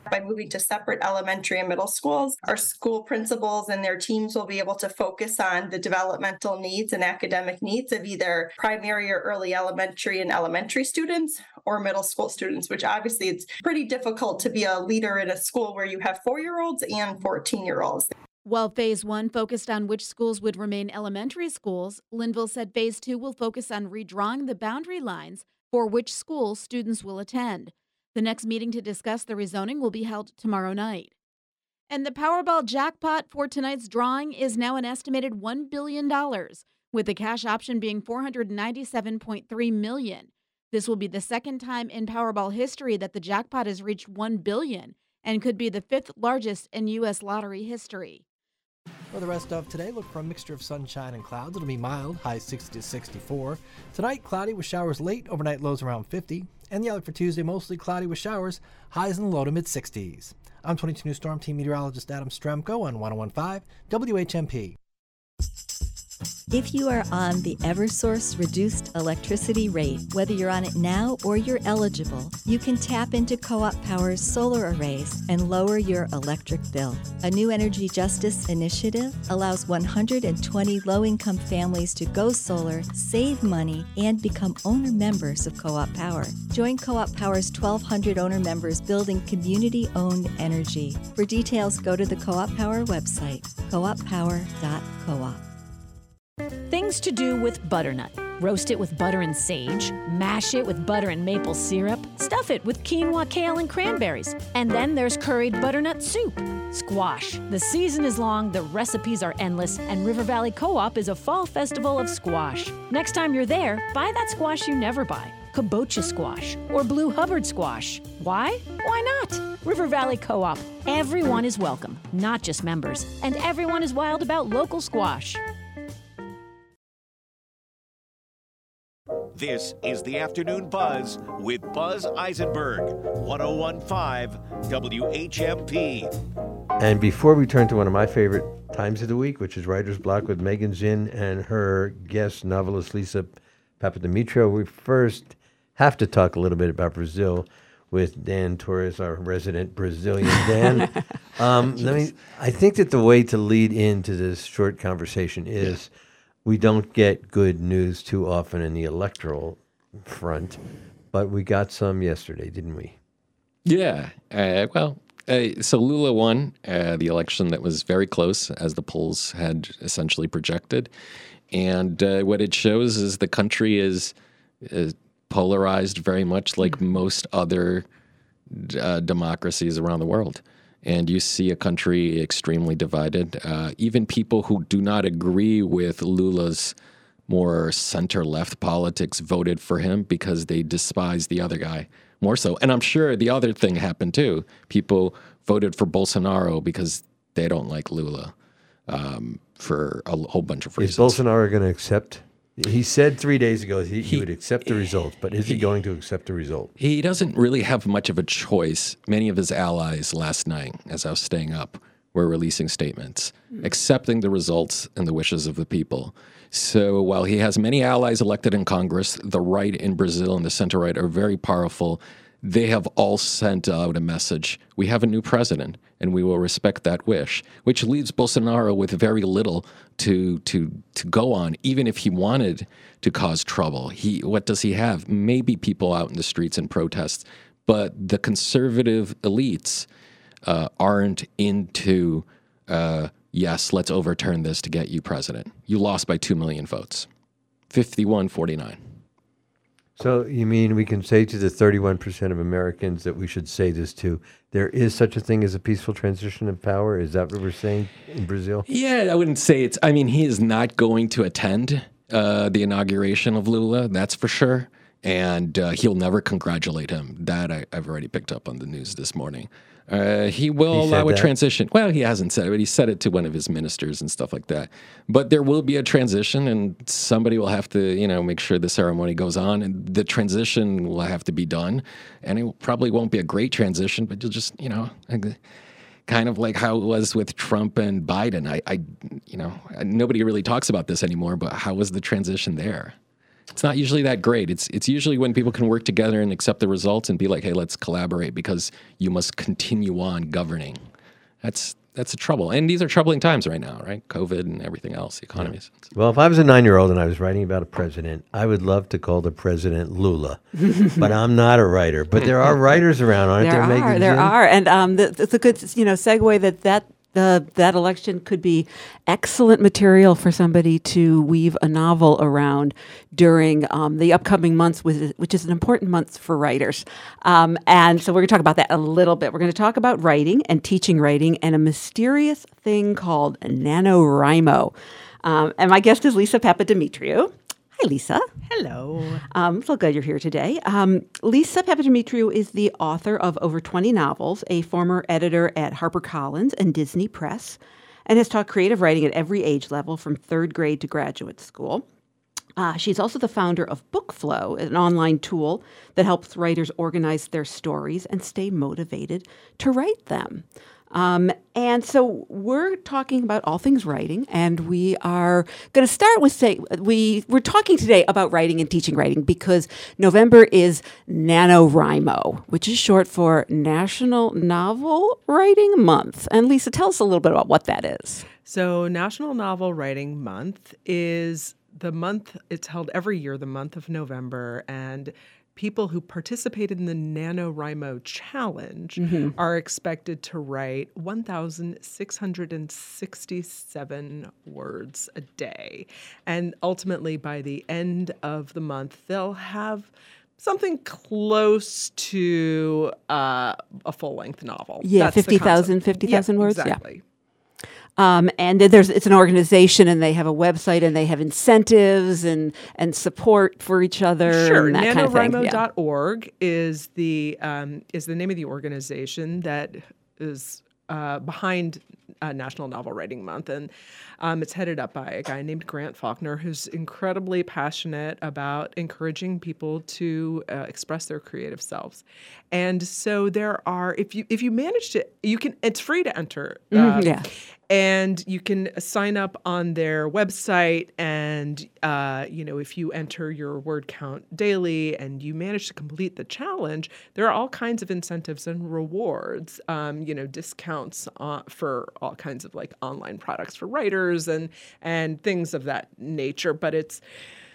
By moving to separate elementary and middle schools, our school principals and their teams will be able to focus on the developmental needs and academic needs of either primary or early elementary and elementary students or middle school students, which obviously it's pretty difficult to be a leader in a school where you have four year olds and 14 year olds. While phase one focused on which schools would remain elementary schools, Linville said phase two will focus on redrawing the boundary lines for which schools students will attend. The next meeting to discuss the rezoning will be held tomorrow night. And the Powerball jackpot for tonight's drawing is now an estimated $1 billion, with the cash option being 497.3 million. This will be the second time in Powerball history that the jackpot has reached 1 billion and could be the fifth largest in U.S. lottery history. For the rest of today, look for a mixture of sunshine and clouds. It'll be mild, high 60 to 64. Tonight, cloudy with showers late, overnight lows around 50. And the outlook for Tuesday, mostly cloudy with showers, highs in the low to mid 60s. I'm 22 News Storm Team Meteorologist Adam Strzempko on 1015 WHMP. If you are on the Eversource reduced electricity rate, whether you're on it now or you're eligible, you can tap into Co op Power's solar arrays and lower your electric bill. A new energy justice initiative allows 120 low income families to go solar, save money, and become owner members of Co op Power. Join Co op Power's 1,200 owner members building community owned energy. For details, go to the Co op Power website, cooppower.coop. Things to do with butternut. Roast it with butter and sage, mash it with butter and maple syrup, stuff it with quinoa, kale, and cranberries. And then there's curried butternut soup. Squash. The season is long, the recipes are endless, and River Valley Co op is a fall festival of squash. Next time you're there, buy that squash you never buy kabocha squash or blue Hubbard squash. Why? Why not? River Valley Co op. Everyone is welcome, not just members, and everyone is wild about local squash. This is the Afternoon Buzz with Buzz Eisenberg, 1015 WHMP. And before we turn to one of my favorite times of the week, which is Writer's Block with Megan Zinn and her guest novelist Lisa Papademetriou, we first have to talk a little bit about Brazil with Dan Torres, our resident Brazilian Dan. um, let me. I think that the way to lead into this short conversation is we don't get good news too often in the electoral front, but we got some yesterday, didn't we? Yeah. Uh, well, uh, so Lula won uh, the election that was very close, as the polls had essentially projected. And uh, what it shows is the country is, is polarized very much like most other uh, democracies around the world. And you see a country extremely divided. Uh, even people who do not agree with Lula's more center left politics voted for him because they despise the other guy more so. And I'm sure the other thing happened too. People voted for Bolsonaro because they don't like Lula um, for a whole bunch of reasons. Is. Bolsonaro going to accept? He said three days ago he, he would accept the results, but is he going to accept the result? He doesn't really have much of a choice. Many of his allies last night, as I was staying up, were releasing statements mm-hmm. accepting the results and the wishes of the people. So while he has many allies elected in Congress, the right in Brazil and the center right are very powerful. They have all sent out a message. We have a new president, and we will respect that wish, which leaves Bolsonaro with very little to to to go on. Even if he wanted to cause trouble, he what does he have? Maybe people out in the streets and protests, but the conservative elites uh, aren't into. Uh, yes, let's overturn this to get you president. You lost by two million votes, 51 49. So you mean we can say to the 31% of Americans that we should say this to? There is such a thing as a peaceful transition of power. Is that what we're saying in Brazil? Yeah, I wouldn't say it's. I mean, he is not going to attend uh, the inauguration of Lula. That's for sure, and uh, he'll never congratulate him. That I, I've already picked up on the news this morning. Uh, he will He allow a that? transition. Well, he hasn't said it, but he said it to one of his ministers and stuff like that. But there will be a transition, and somebody will have to, you know, make sure the ceremony goes on, and the transition will have to be done. And it probably won't be a great transition, but you'll just, you know, kind of like how it was with Trump and Biden. I, I, you know, nobody really talks about this anymore, but how was the transition there? It's not usually that great. It's it's usually when people can work together and accept the results and be like, hey, let's collaborate because you must continue on governing. That's that's a trouble. And these are troubling times right now, right? COVID and everything else, the economies. Well, if I was a nine year old and I was writing about a president, I would love to call the president Lula. but I'm not a writer. But there are writers around, aren't there, there Megan are, there are, and um, th- it's a good, you know, segue that that that election could be excellent material for somebody to weave a novel around during um, the upcoming months, which is an important month for writers. Um, and so we're going to talk about that a little bit. We're going to talk about writing and teaching writing and a mysterious thing called NaNoWriMo. Um, and my guest is Lisa Papademetriou. Hi, Lisa. Hello. Um, so glad you're here today. Um, Lisa Papademetriou is the author of over 20 novels, a former editor at HarperCollins and Disney Press, and has taught creative writing at every age level from third grade to graduate school. Uh, she's also the founder of BookFlow, an online tool that helps writers organize their stories and stay motivated to write them. Um, and so we're talking about all things writing, and we are going to start with say we we're talking today about writing and teaching writing because November is NaNoWriMo, which is short for National Novel Writing Month. And Lisa, tell us a little bit about what that is. So, National Novel Writing Month is the month, it's held every year, the month of November, and people who participated in the NaNoWriMo Challenge Mhm. are expected to write 1,667 words a day. And ultimately, by the end of the month, they'll have something close to uh, a full length novel. Yeah, That's the 50,000 concept. 50,000 Yeah, words, yeah. Um, and there's it's an organization, and they have a website, and they have incentives and and support for each other. Sure, and that kind of. Yeah. Is the um, is the name of the organization that is uh, behind uh, National Novel Writing Month, and um, it's headed up by a guy named Grant Faulkner, who's incredibly passionate about encouraging people to uh, express their creative selves. And so there are, if you if you manage to, you can. It's free to enter. Mhm, um, yeah. and you can sign up on their website and uh, you know if you enter your word count daily and you manage to complete the challenge there are all kinds of incentives and rewards um, you know discounts uh, for all kinds of like online products for writers and and things of that nature but it's